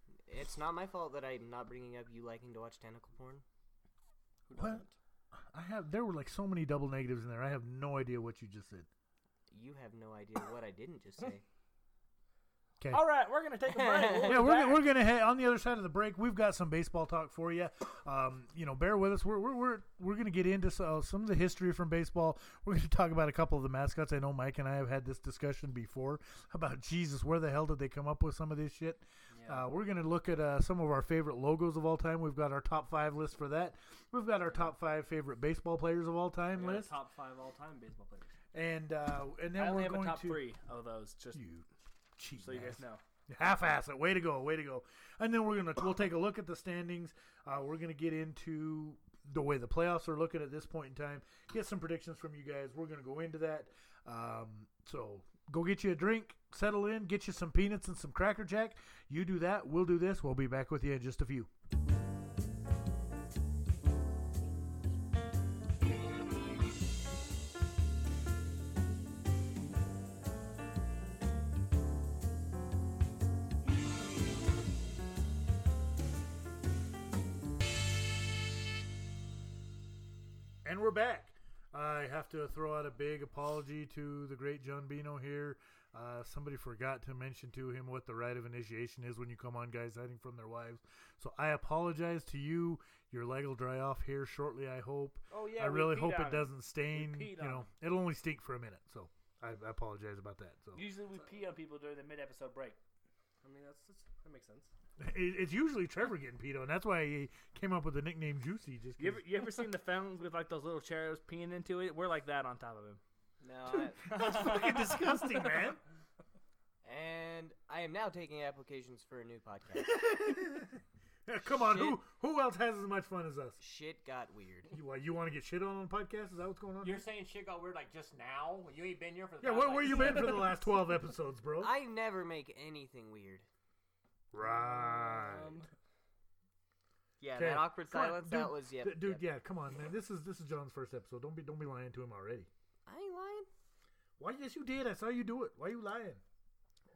it's not my fault that I'm not bringing up you liking to watch tentacle porn. who What? doesn't? I have there were like so many double negatives in there. I have no idea what you just said. You have no idea what I didn't just say. Okay. All right, we're gonna take a break. We'll Yeah, be we're, back. gonna- we're gonna head on the other side of the break. We've got some baseball talk for you. Um, you know, bear with us. We're we're we're, we're gonna get into so, some of the history from baseball. We're gonna talk about a couple of the mascots. I know Mike and I have had this discussion before about Jesus. Where the hell did they come up with some of this shit? Uh, we're gonna look at uh, some of our favorite logos of all time. We've got our top five list for that. We've got our top five favorite baseball players of all time We're the list, top five all-time baseball players. and uh, and then I only we're have a going top to three of those. Just you cheat. so you guys ass. know. Half ass it. Way to go. Way to go. And then we're gonna we'll take a look at the standings. Uh, we're gonna get into the way the playoffs are looking at this point in time. Get some predictions from you guys. We're gonna go into that. Um, so go get you a drink, settle in, get you some peanuts and some cracker jack. You do that. We'll do this. We'll be back with you in just a few. And we're back. I have to throw out a big apology to the great John Bino here. Uh, somebody forgot to mention to him what the rite of initiation is when you come on guys hiding from their wives. So I apologize to you. Your leg will dry off here shortly, I hope. Oh, yeah, I we really peed hope on it it. doesn't stain. We You peed on know, it'll only stink for a minute. So I, I apologize about that. So Usually we pee on people during the mid-episode break. I mean, that's, that's that makes sense. it, it's usually Trevor getting peed on. That's why he came up with the nickname Juicy. Just 'cause- You ever you ever seen the fountains with like those little cherubs peeing into it? We're like that on top of him. No, that's fucking disgusting, man. And I am now taking applications for a new podcast. Come on, Shit. who who else has as much fun as us? Shit got weird. You, why, you want to get shit on on podcast? Is that what's going on? You're saying shit got weird like just now? You ain't been here for the yeah, past, where, like, where you been for the last 12 episodes, bro? I never make anything weird. right. Yeah, Okay. that awkward Come on, silence. dude, that was yep. d- dude, yep. yeah, come on, man. This is this is John's first episode. Don't be don't be lying to him already. I ain't lying. Why yes you did. I saw you do it. Why you lying?